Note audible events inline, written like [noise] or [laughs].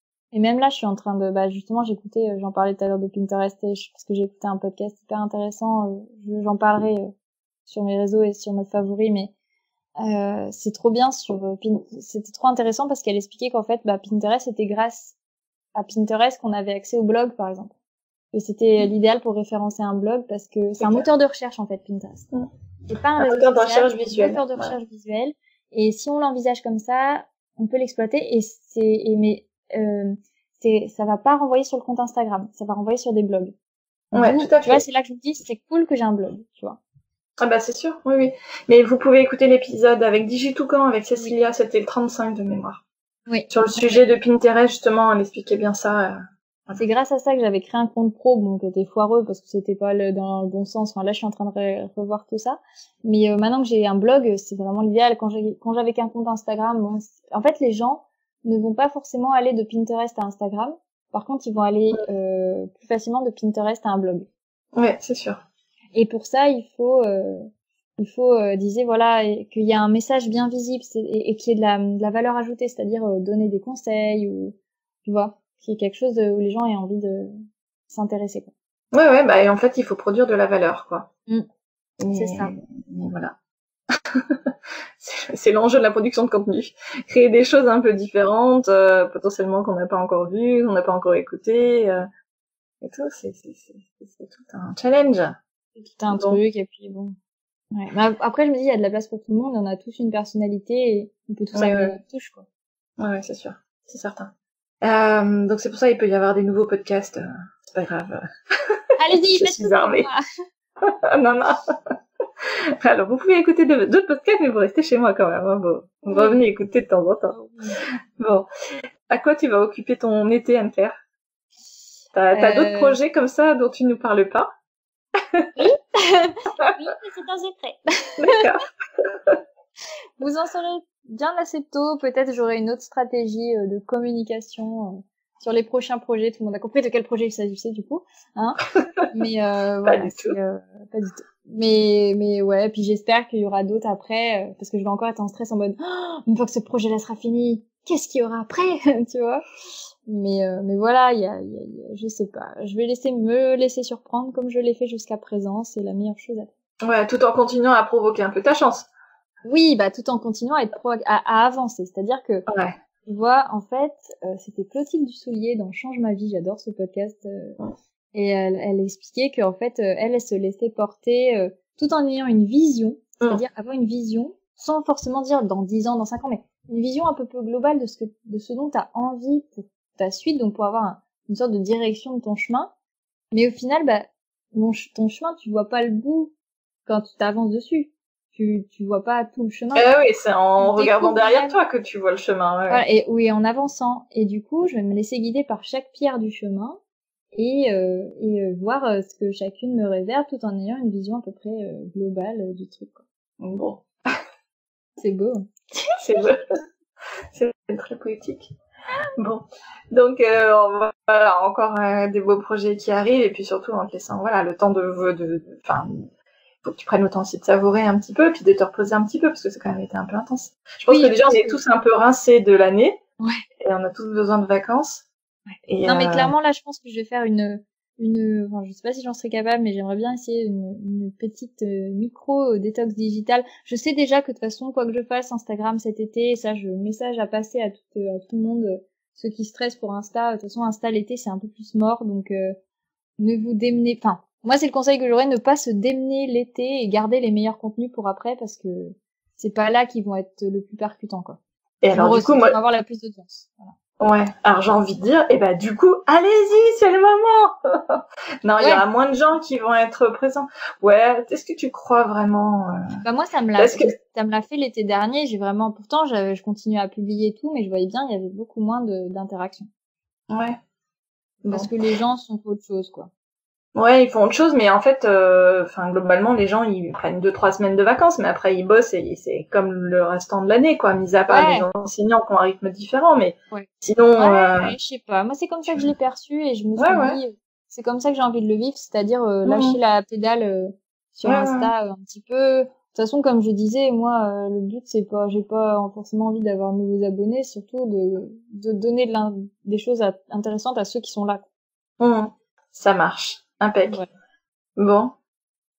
Et même là je suis en train de bah justement j'écoutais euh, j'en parlais tout à l'heure de Pinterest et je- parce que j'ai écouté un podcast hyper intéressant euh, je- j'en parlerai euh, sur mes réseaux et sur mes favoris mais euh, c'est trop bien sur c'était trop intéressant parce qu'elle expliquait qu'en fait bah Pinterest c'était grâce à Pinterest qu'on avait accès au blog par exemple et c'était l'idéal pour référencer un blog parce que c'est un clair. moteur de recherche en fait Pinterest Mm. c'est pas un, moteur de recherche c'est un visuel. moteur de Ouais. recherche visuel et si on l'envisage comme ça on peut l'exploiter et c'est mais euh, c'est ça va pas renvoyer sur le compte Instagram ça va renvoyer sur des blogs Ouais, tout à tu vois fait. c'est là que je me dis c'est cool que j'ai un blog tu vois Ah bah c'est sûr, oui, oui. Mais vous pouvez écouter l'épisode avec Digitoucan, avec Cécilia, c'était le 35 de mémoire. oui Sur le sujet de Pinterest, justement, elle expliquait bien ça. euh. C'est grâce à ça que j'avais créé un compte pro, bon, qui était foireux parce que c'était pas le- dans le bon sens. Enfin, là, je suis en train de re- revoir tout ça. Mais euh, maintenant que j'ai un blog, c'est vraiment l'idéal. Quand j'avais qu'un compte Instagram, bon, en fait, les gens ne vont pas forcément aller de Pinterest à Instagram. Par contre, ils vont aller euh, plus facilement de Pinterest à un blog. Ouais, c'est sûr. Et pour ça, il faut, euh, il faut, euh, disait voilà, qu'il y a un message bien visible et, et qu'il y ait de la, de la valeur ajoutée, c'est-à-dire euh, donner des conseils ou, tu vois, qu'il y ait quelque chose de- où les gens aient envie de s'intéresser. quoi. Ouais, ouais, bah et en fait, il faut produire de la valeur, quoi. Mm. C'est ça. Voilà. [laughs] [laughs] c'est l'enjeu de la production de contenu. Créer des choses un peu différentes, euh, potentiellement qu'on n'a pas encore vues, qu'on n'a pas encore écoutées, euh, et tout, c'est c'est- c'est- c'est tout un challenge. C'est tout un Bon. truc et puis bon. Ouais. Mais ap- après, je me dis, il y a de la place pour tout le monde, on a tous une personnalité et on peut tous Ouais, ouais. notre touche, quoi. Ouais, ouais, c'est sûr, c'est certain. Euh, donc c'est pour ça il peut y avoir des nouveaux podcasts. euh, c'est pas grave. Allez-y, [laughs] Je suis armée. [laughs] non, non. [laughs] Alors, vous pouvez écouter d'autres podcasts, mais vous restez chez moi quand même. Hein, vous, vous Oui. revenez écouter de temps en temps. Bon. À quoi tu vas occuper ton été, Anne-Claire? T'as t'as Euh. d'autres projets comme ça dont tu nous parles pas? [laughs] Oui, mais c'est un secret. D'accord. [laughs] Vous en saurez bien assez tôt. Peut-être j'aurai une autre stratégie euh, de communication sur les prochains projets. Tout le monde a compris de quel projet il s'agissait du coup, hein. Mais euh, pas, du tout. Euh, pas du tout. Mais mais ouais, puis j'espère qu'il y aura d'autres après, euh, parce que je vais encore être en stress en mode oh, une fois que ce projet-là sera fini, qu'est-ce qu'il y aura après, [laughs] tu vois? Mais euh, mais voilà, il y a, y, a, y a, je sais pas. Je vais laisser me laisser surprendre comme je l'ai fait jusqu'à présent. C'est la meilleure chose à faire. Ouais, tout en continuant à provoquer un peu ta chance. Oui, bah tout en continuant à être pro à, à avancer. C'est-à-dire que ouais. tu vois, en fait, euh, c'était Clotilde Dussoulier dans Change ma vie. J'adore ce podcast. Euh. Et elle, elle expliquait qu'en fait, euh, elle, elle se laissait porter euh, tout en ayant une vision, c'est-à-dire avoir une vision sans forcément dire dans 10 ans, dans 5 ans, mais une vision un peu plus globale de ce que de ce dont tu as envie pour ta suite, donc pour avoir un, une sorte de direction de ton chemin. Mais au final, bah, ton, ton chemin, tu vois pas le bout quand tu t'avances dessus. Tu, tu vois pas tout le chemin. Eh oui, c'est en regardant derrière toi que tu vois le chemin. Ouais. Voilà, et oui, en avançant. Et du coup, je vais me laisser guider par chaque pierre du chemin et, euh, et euh, voir euh, ce que chacune me réserve tout en ayant une vision à peu près globale du truc. Quoi. Bon. [laughs] [laughs] C'est beau. c'est beau. C'est très poétique. Bon, donc euh, on va, voilà, encore euh, des beaux projets qui arrivent et puis surtout en te laissant voilà le temps de, de, enfin, faut que tu prennes le temps aussi de savourer un petit peu puis de te reposer un petit peu parce que c'est quand même été un peu intense. Je pense Oui, que déjà on est tous un peu rincés de l'année Ouais. et on a tous besoin de vacances. Et, Non, mais euh, clairement, là, je pense que je vais faire une, une, enfin, je sais pas si j'en serais capable, mais j'aimerais bien essayer une, une petite euh, micro euh, détox digitale. Je sais déjà que de toute façon, quoi que je fasse, Instagram cet été, et ça, je message à passer à tout, à tout le monde, euh, ceux qui stressent pour Insta. De toute façon, Insta l'été, c'est un peu plus mort, donc euh, ne vous démenez. Enfin, moi, c'est le conseil que j'aurais, ne pas se démener l'été et garder les meilleurs contenus pour après, parce que c'est pas là qu'ils vont être le plus percutants, quoi. et alors du coup moi avoir la plus d'audience. Voilà. Ouais, alors j'ai envie de dire, eh ben du coup, allez-y, c'est le moment. [laughs] non, il Ouais. y aura moins de gens qui vont être présents. Ouais, est-ce que tu crois vraiment euh, Bah moi ça me l'a que- ça me l'a fait l'été dernier, j'ai vraiment pourtant je continuais à publier et tout mais je voyais bien il y avait beaucoup moins de d'interactions Ouais. Bon. parce que les gens sont autre chose quoi. Ouais, ils font autre chose, mais en fait, euh, enfin globalement, les gens ils prennent deux trois semaines de vacances, mais après ils bossent et c'est comme le restant de l'année, quoi. Mis à part Ouais. les enseignants qui ont un rythme différent, mais Ouais. sinon, Ouais, euh, ouais, je sais pas, moi c'est comme ça que je l'ai perçu et je me suis dit c'est comme ça que j'ai envie de le vivre, c'est-à-dire euh, Mhm. lâcher la pédale euh, sur Insta euh, un petit peu. De toute façon comme je disais moi euh, le but c'est pas j'ai pas forcément envie d'avoir de nouveaux abonnés, surtout de de donner de des choses à- intéressantes à ceux qui sont là. hum, ça marche, impec. Ouais. Bon,